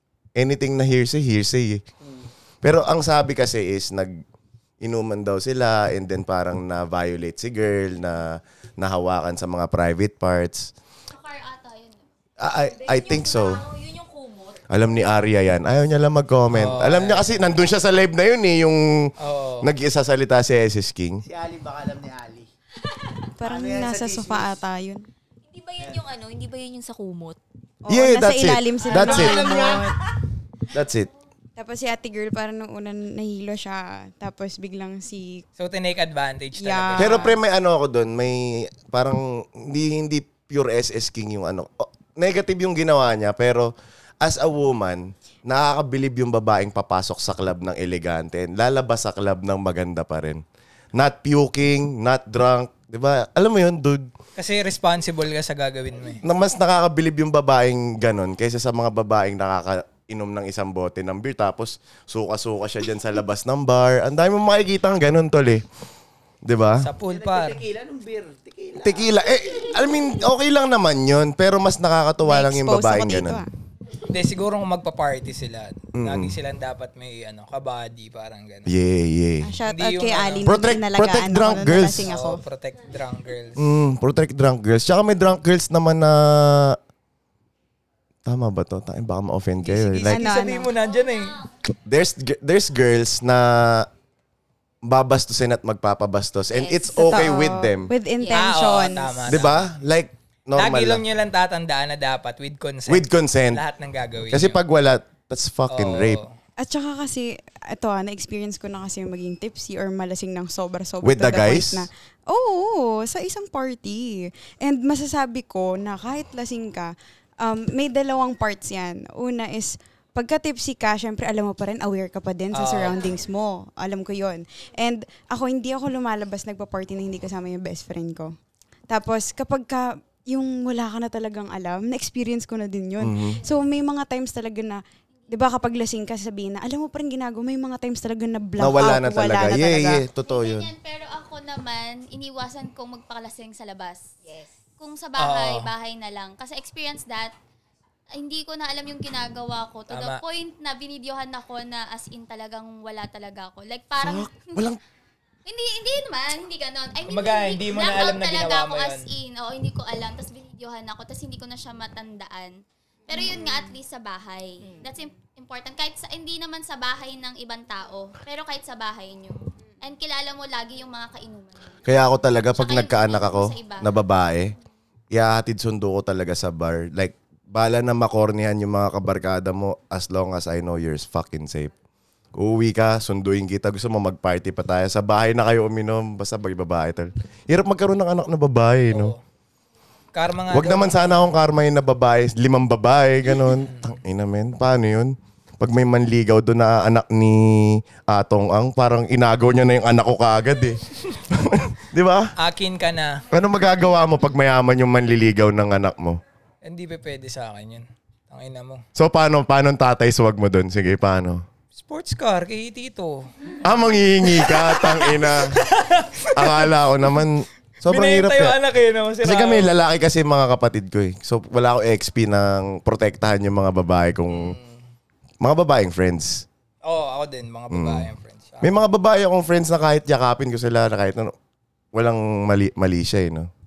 anything na hearsay, hearsay eh. Pero ang sabi kasi is nag inuman daw sila and then parang na-violate si girl na nahawakan sa mga private parts. Sa car ata yun. Ah, I, I think so. Yun yung kumot. Alam ni Aria yan. Ayaw niya lang mag-comment. Alam niya kasi nandun siya sa live na yun eh, yung Oo. nag-isasalita si SS King. Si Ali baka alam ni Ali. Parang Ano yan nasa sa sofa ata yun. Hindi ba yun yung ano? Hindi ba yun yung sa kumot? Oo, nasa Yeah, that's it. ilalim sila. That's ng it. kumot. That's it. Tapos si ate girl, parang nung una nahilo siya. Tapos biglang si... so, tinake advantage Yeah. talaga. Pero pre, may ano ako doon. May parang hindi, hindi pure SS King yung ano. O, negative yung ginawa niya, pero as a woman, nakakabilib yung babaeng papasok sa club ng elegante and lalabas sa club ng maganda pa rin. Not puking, not drunk, 'Di ba? Alam mo 'yun, dude, Kasi responsible ka sa gagawin mo eh. na mas nakakabilib yung babaeng ganon kaysa sa mga babaeng nakakainom ng isang bote ng beer tapos suka-suka siya dyan sa labas ng bar. Ang dami mong makikita ang ganon, tol eh. 'Di ba? Sa pool par. Tequila nung beer. Tequila. Tequila. Eh, I mean, okay lang naman yun. Pero mas nakakatuwa lang yung Na-expose ako babaeng dito, ganun. ah. Hindi, siguro kung magpa-party sila, lagi silang dapat may ano, kabady, parang gano'n. Yeah, yeah. Ah, Shout Hindi out yung kay ano. Ali. Protect- Protect, nalagaan protect ako drunk nung girls. Oh. nalasing ako. Oo, protect drunk girls. Mm, protect drunk girls. Tsaka may drunk girls naman na... Tama ba to? Tangin, baka ma-offend kayo. eh. Like, Hindi sabihin mo, nandyan eh. there's gi- there's girls na babastusin at magpapabastos. And it's okay Totoo. with them. With Ah, oo, intentions. tama. 'Di ba? Like, normal Lagi lang lang. nyo lang tatandaan na dapat with consent. With consent. Lahat ng gagawin Kasi nyo. pag wala, that's fucking Oo. rape. At saka kasi, ito ah, na-experience ko na kasi yung maging tipsy or malasing ng sobra-sobra. With to the point guys? Na, Oo, sa isang party. And masasabi ko na kahit lasing ka, um, may dalawang parts yan. Una is, pagka tipsy ka, syempre alam mo pa rin, aware ka pa Ah, din sa surroundings mo. Alam ko yon And ako, hindi ako lumalabas nagpa-party na hindi kasama yung best friend ko. Tapos kapag ka, yung wala ka na talagang alam, na-experience ko na din yun. Mm-hmm. So may mga times talaga na, di ba kapag lasing ka, sabihin na, alam mo pa rin ginagawa, may mga times talaga na Na black out, wala na talaga. yeah, yeah. Totoo yun. Ganyan, pero ako naman, iniwasan kong magpakalasing sa labas. Yes. Kung sa bahay, Oo. bahay na lang. Kasi experience that, hindi ko na alam yung ginagawa ko. To the Tama. point na binidyohan ako na as in talagang wala talaga ako. Like parang... Walang Hindi, hindi naman. Hindi ganon. I mean, Kumbaga, hindi mo na blackout alam na talaga ginawa mo ako as yun. in. Oo, hindi ko alam. Tapos binidyohan ako. Tapos hindi ko na siya matandaan. Pero yun nga, at least sa bahay. Hmm. That's im- important. Kahit sa, hindi naman sa bahay ng ibang tao. Pero kahit sa bahay nyo. Hmm. And kilala mo lagi yung mga kainuman. mo. Kaya ako talaga, pag Tsaka yung nagkaanak tingin ako, sa iba. na babae, iahatid sundo ko talaga sa bar. Like, bala na makornihan yung mga kabarkada mo as long as I know you're fucking safe. Uuwi ka, sunduin kita. Gusto mo mag-party pa tayo. Sa bahay na kayo uminom. Basta pag babae, tol. Hirap magkaroon ng anak na babae, no? Karma nga Wag daw. naman sana akong karma yun na babae. Limang babae, ganun. Tang ina, men. Paano yun? Pag may manligaw doon na anak ni Atong Ang, parang inagaw niya na yung anak ko kaagad eh. Di ba? Akin ka na. Ano magagawa mo pag mayaman yung manliligaw ng anak mo? Hindi pa pwede sa akin yun. Ang ina mo. So paano, paano ang tatay swag mo doon? Sige, paano? Sports car, kay tito. Ah, manghihingi ka, tang ina. Akala ko naman, sobrang hirap Binenta yung eh. anak eh, no? Sira Kasi kami, ako. lalaki kasi yung mga kapatid ko eh. So wala ako XP ng protektahan yung mga babae kung... Mga babaeng friends. Oo, oh, ako din. Mga babae ang friends. Ah, Mm. May mga babae akong friends na kahit yakapin ko sila, na kahit ano, walang mali, mali siya eh, no?